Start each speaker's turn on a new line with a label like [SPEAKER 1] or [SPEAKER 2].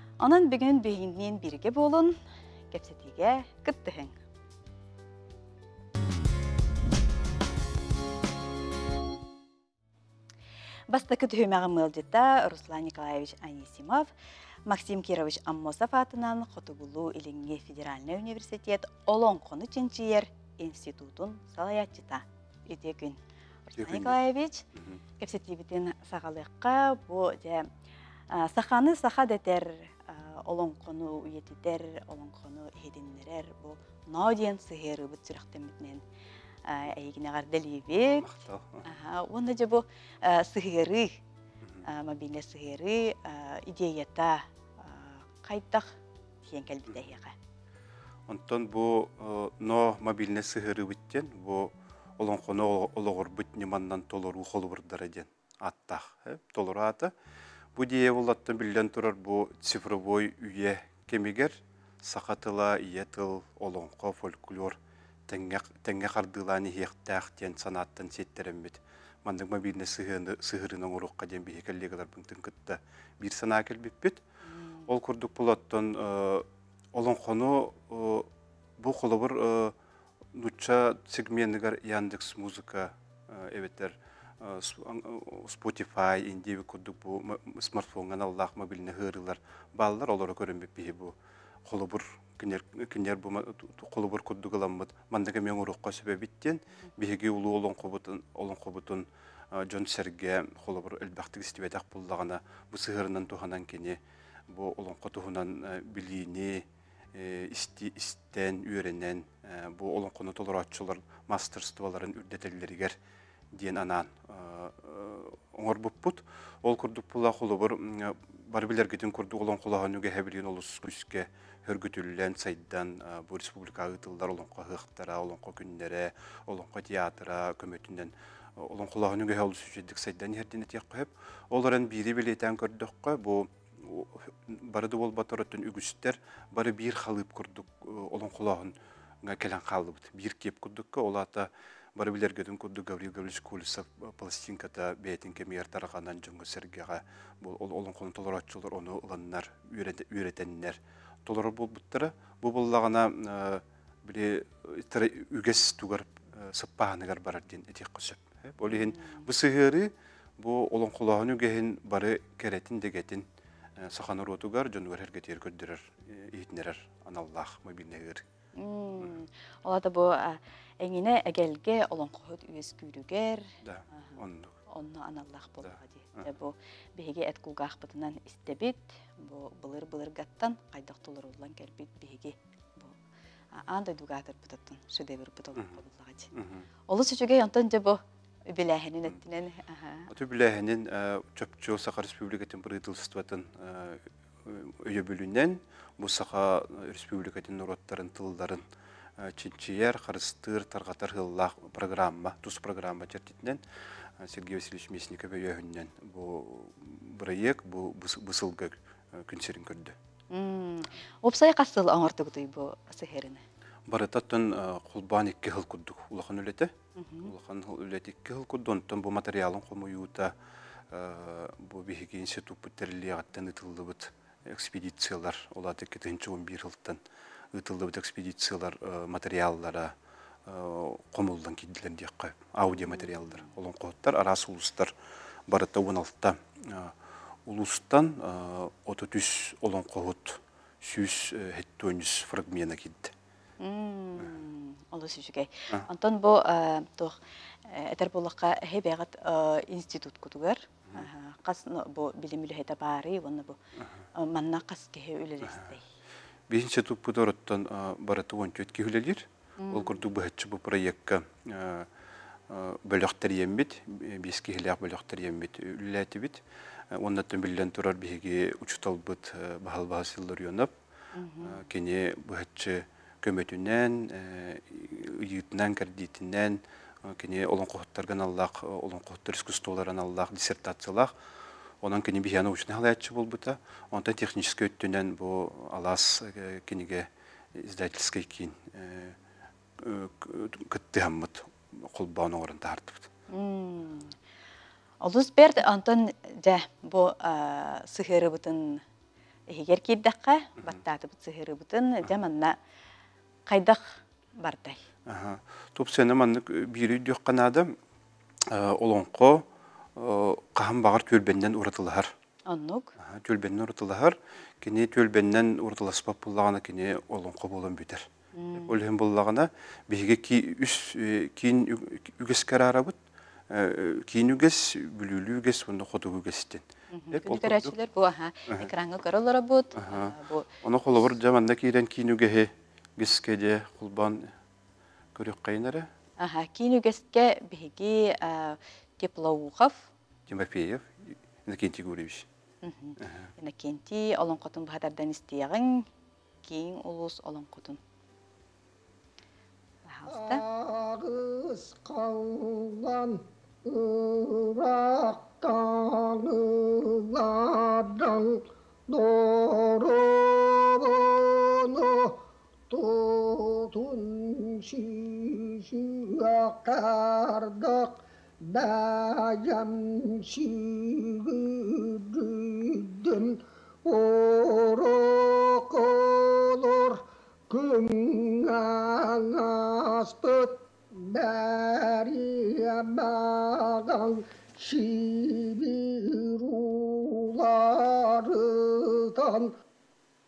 [SPEAKER 1] Онын бүгін бігіннен бірге болын, кәпсетеге күттіхін. Бастакы түймәғі мылдетта Руслан Николаевич Анисимов, Максим Кирович Аммосов атынан Хотугулу Илинге Федеральный университет Олон қоны Ченчиер институтын салаятчыта. Үте күн. Руслан Николаевич, кепсетибітін сағалыққа бұ де сақаны сақа дәтер олон қону уететер, олон қону хединнерер бұ наудиен сығыры бұт сүріқтемітінен әйгінеғар дәлейбек. Онда же бұ сығыры, мобильный сығыры, идеята қайттақ тиен кәлбіті әйеға.
[SPEAKER 2] Онтон бұ но мобильный сығыры бүттен, бұ олон қоны олығыр бүт неманнан толыру қолы бұрдар әден аттақ. Толыру аты. Бұ дие олаттан білден тұрар бұ цифровой үйе кемегер, сақатыла, иетыл, олонқо, фольклор, тәңге қардыланы хияқтақтен санаттан сеттереммет. Мандың мобильны сығырының ұрыққа ден бейекеллегілер бұнтын күтті бір сана келбеппет. Ол күрдік бұлаттан олон қону бұл қолы бір нұтша сегментігер Яндекс музыка әветтер Spotify индеви күрдік бұл смартфонған Аллах мобильны ғырылар балалар олары көрінбеп бейі бір кинер бу колу бер кудду галаммыт мандага мен урукка себебиттен биһиги улуу олон кобутун олон кобутун жон серге колу бер элбактык истибетак буллагана. Бу сыгырынан туханан кини бу олон котуһунан билини исти истен үйренен бу олон кону толоратчылар мастерстволарын үрдетеллеригер диен анан оңор буппут. Ол курдук була колу бер бар билергетин курдук олон кулагануге хабилин олус күскө хөргүтүллен сайдан бу республика ытылдар олонко хыктара олонко күннере олонко театра көмөтүнөн олон хердине тек коеп оларын бири билетен көрдөккө бу барды бол баторотун үгүстер бары бир халып курдук олон келен калыбыт бир кеп олата бары билергедин курду Гаврил Гаврилович Кулисов пластинката бетин кемер тарганан жөнгө сергега бул олон үйретеннер толорор болбуттара бу боллагана биле үгес тугар сыппааныгар барар ден этек көсөп болихин бу сыгыры бу кулагын үгехин бары керетин дегетин саханыр отугар жонугар хергетер көддөрөр иитнерер аналлах мобильнегер
[SPEAKER 1] Олата бу эңине эгелге олон кохот үес күрүгер.
[SPEAKER 2] Да, онну.
[SPEAKER 1] Онну аналлах болга ди. Бу биһиге эт кулгах бытынан истебит, бу былыр былыр гаттан кайдак толор улан келбит биһиге. Бу андай дугатыр бытатын шедевр ди. Олу сүчүгө янтан же бу билэхинин эттинен.
[SPEAKER 2] Оту билэхинин чөпчө Саха Республикатын правительствотын өйө бөлүнен бу Саха Республикатын уроттарын тылдарын чинчияр харыстыр таргатар хыллах программа тус программа чертитнен Сергей Васильевич Мясников өйөһүннен бу проект бу бысылга күнсерин көрдү.
[SPEAKER 1] Опсай касыл аңартыгыты бу сехерине.
[SPEAKER 2] Барытаттан кулбан икки хыл куддук улахан үлете. Улахан үлете икки хыл кудду. Онтон бу материалын комуюта бу биһиги институт бутерлиягаттан ытылдыбыт экспедициялар. Олаты 2011 жылдан ытылдыбыт экспедициялар материаллара. Комулдан кидилен диякка аудио материалдар олон коттар арас улустар барыта 16та улустан отутүс олон кохут сүз хеттөнүс фрагмена кидди
[SPEAKER 1] Олы сүжігей. Антон бу тох этер булакка хебегат институт кутугар. Кас бу билим үлехете бары, онны бу. Манна кас кеhe үлелестей.
[SPEAKER 2] Бишинче туп путороттан бараты он төт кихүлелер. Ол бу хэтче бу проектка бөлөктөр ембит, бес кихилек бөлөктөр ембит үлелети бит. Оннаттан билен турар биһиги учуталбыт бахал бахасыллар йонап. Кене бу хэтче көмөтүнен ыйытынан кредитинен кини олон кохуттарган аллах олон кохуттар искусстволаран аллах диссертациялах онан кини бихия научный халаятчы болбута онтан технический өттүнен бу алас киниге издательский кин кытты хаммыт колбааны орын тартып
[SPEAKER 1] Олус берд антон жа бу сыхырыбытын эгер кийдакка баттаты бут сыхырыбытын жаманна кайдах бардай.
[SPEAKER 2] Туп сені маннык бири дүйөк канада олонко каһам багар төлбеннен уратылар.
[SPEAKER 1] Оннук.
[SPEAKER 2] Төлбеннен уратылар. Кини төлбеннен уратыласпап буллагана кини олонко болон бүтер. Ол хем буллагана биге ки үс кин үгес карарабыт. Кин үгес бүлүлү үгес бунда хоту үгестен.
[SPEAKER 1] Көрәчилер бу аха экранга көрөлөр бут. Бу.
[SPEAKER 2] Оны холобор жаманда кирен кин үгеhe гискеде кулбан көрөк кайнары.
[SPEAKER 1] Аха кин үгеске биги Теплоухов.
[SPEAKER 2] Тимофеев, Иннокентий Гуревич.
[SPEAKER 1] Иннокентий олон котун бахадардан истиягын кийин улус олон Ağız'da.
[SPEAKER 3] Ağız kavlan Irak dağlardan Doğrunu tutun şişe kardak Beyem şiirdim Oruk olur Dari bağın şibirulardan